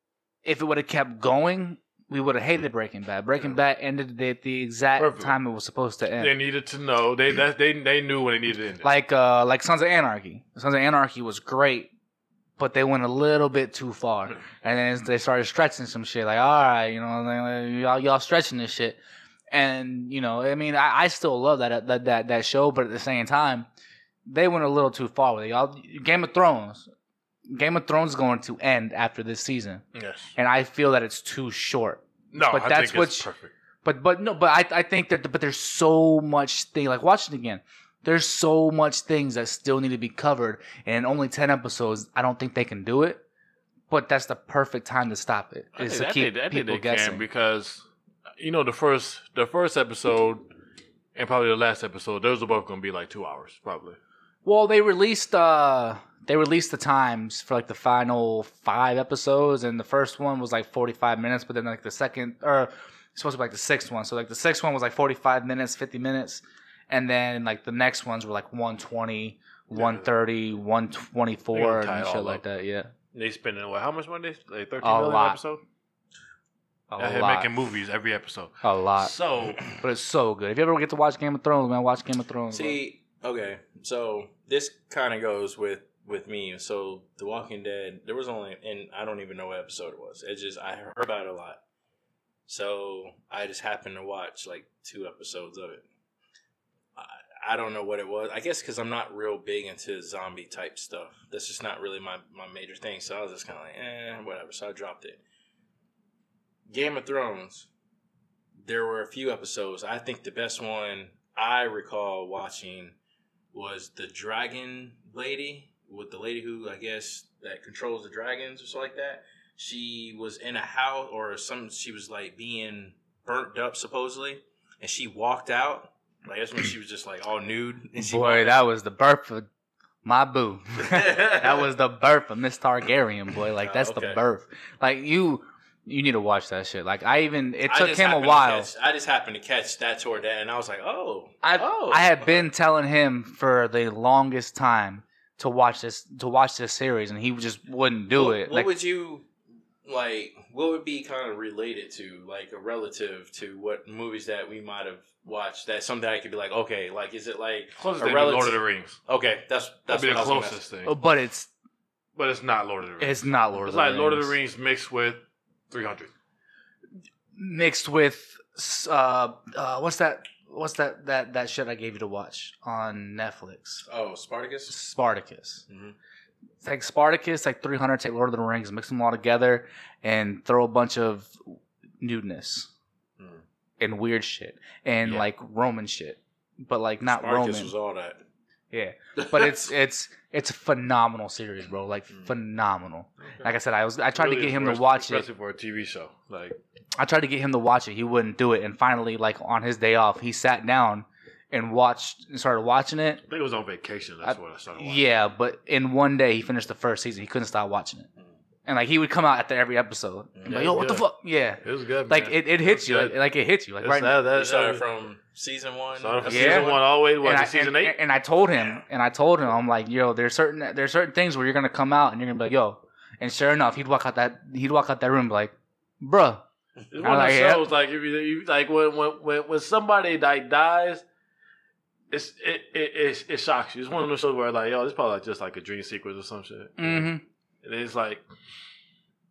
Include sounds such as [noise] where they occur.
If it would have kept going, we would have hated Breaking Bad. Breaking Bad ended at the exact Perfect. time it was supposed to end They needed to know. They that they they knew when they needed to end it. like uh like Sons of Anarchy. Sons of Anarchy was great, but they went a little bit too far, and then they started stretching some shit. Like, all right, you know, like, y'all y'all stretching this shit, and you know, I mean, I, I still love that, that that that show, but at the same time, they went a little too far with it. Y'all, Game of Thrones, Game of Thrones is going to end after this season, Yes. and I feel that it's too short. No, But I that's think what it's you- perfect. But but no, but I I think that but there's so much thing like watch it again. There's so much things that still need to be covered, and in only ten episodes. I don't think they can do it, but that's the perfect time to stop it. I Is think, to I keep think, I think people they guessing. can because you know the first the first episode and probably the last episode those are both going to be like two hours probably. well, they released uh they released the times for like the final five episodes, and the first one was like forty five minutes, but then like the second or it's supposed to be like the sixth one, so like the sixth one was like forty five minutes, fifty minutes, and then like the next ones were like 120, 130, 124, They're gonna tie and it all shit like up. that. Yeah, They spending what? How much money? Like thirteen A million lot. episode. a Out here lot, making movies every episode. a lot, So but it's so good. If you ever get to watch Game of Thrones, man, watch Game of Thrones. bro. See, okay, so this kind of goes with with me. So The Walking Dead, there was only, and I don't even know what episode it was. It's just I heard about it a lot, so I just happened to watch like two episodes of it. I, I don't know what it was. I guess because I'm not real big into zombie type stuff. That's just not really my my major thing. So I was just kind of like, eh, whatever. So I dropped it. Game of Thrones. There were a few episodes. I think the best one I recall watching was the dragon lady with the lady who I guess that controls the dragons or something like that. She was in a house or some she was like being burnt up supposedly and she walked out. Like that's when she was just like all nude and she boy, that was the birth of my boo. [laughs] that that was the birth of Miss Targaryen, boy. Like Oh, that's okay. the birth. Like you, you need to watch that shit. Like I even it I took just him a happened to while. catch- I just happened to catch that toward that, and I was like, "Oh, I oh. I had been telling him for the longest time to watch this to watch this series, and he just wouldn't do what, it. What Like would you like? What would be kind of related to, like, a relative to what movies that we might have watched? That something I could be like, okay, like, is it like closest a thing to relative? Lord of the Rings. [laughs] okay, that's That'd that's be what the I was gonna closest thing, but it's but it's not Lord of the Rings. Oh. it's not Lord It's of the like Rings. Lord of the Rings mixed with three hundred. mixed with s- uh, uh what's that what's that that that shit I gave you to watch on Netflix? ask. Oh, Spartacus. Spartacus. Mhm. It's like Spartacus, like 300, take Lord of the Rings, mix them all together, and throw a bunch of nudeness Mm. and weird shit and Yeah. like Roman shit, but like not Spartacus Roman. was all that. yeah, but [laughs] it's it's it's a phenomenal series, bro. Like Mm. phenomenal. Like I said, I was I tried to get him to watch it. especially for a TV show. Like I tried to get him to watch it. He wouldn't do it, and finally, like on his day off, he sat down and watched and started watching it. I think it was on vacation. That's I- what I started. Watching. Yeah, but in one day he finished the first season. He couldn't stop watching it, and like he would come out after every episode. and be Mm. Yeah, like, yo, what the yeah. fuck? Yeah, it was good. like man. it, it hits you, like, good. like it hits you, like That's- right. that- now. that- You started that- from season one. started from Uh, Yeah. season one all the way to what, and, to I, season and, eight. and I told him, and I told him, I'm like, yo, there's certain there's certain things where you're gonna come out and you're gonna be like, yo, and sure enough, he'd walk out that he'd walk out that room and be like, bruh, It's I one like of it. those shows like if you, you like when when when, when somebody like dies, it's it, it it it shocks you. It's one of those shows where like yo, this probably like, just like a dream sequence or some shit. hmm And it's like,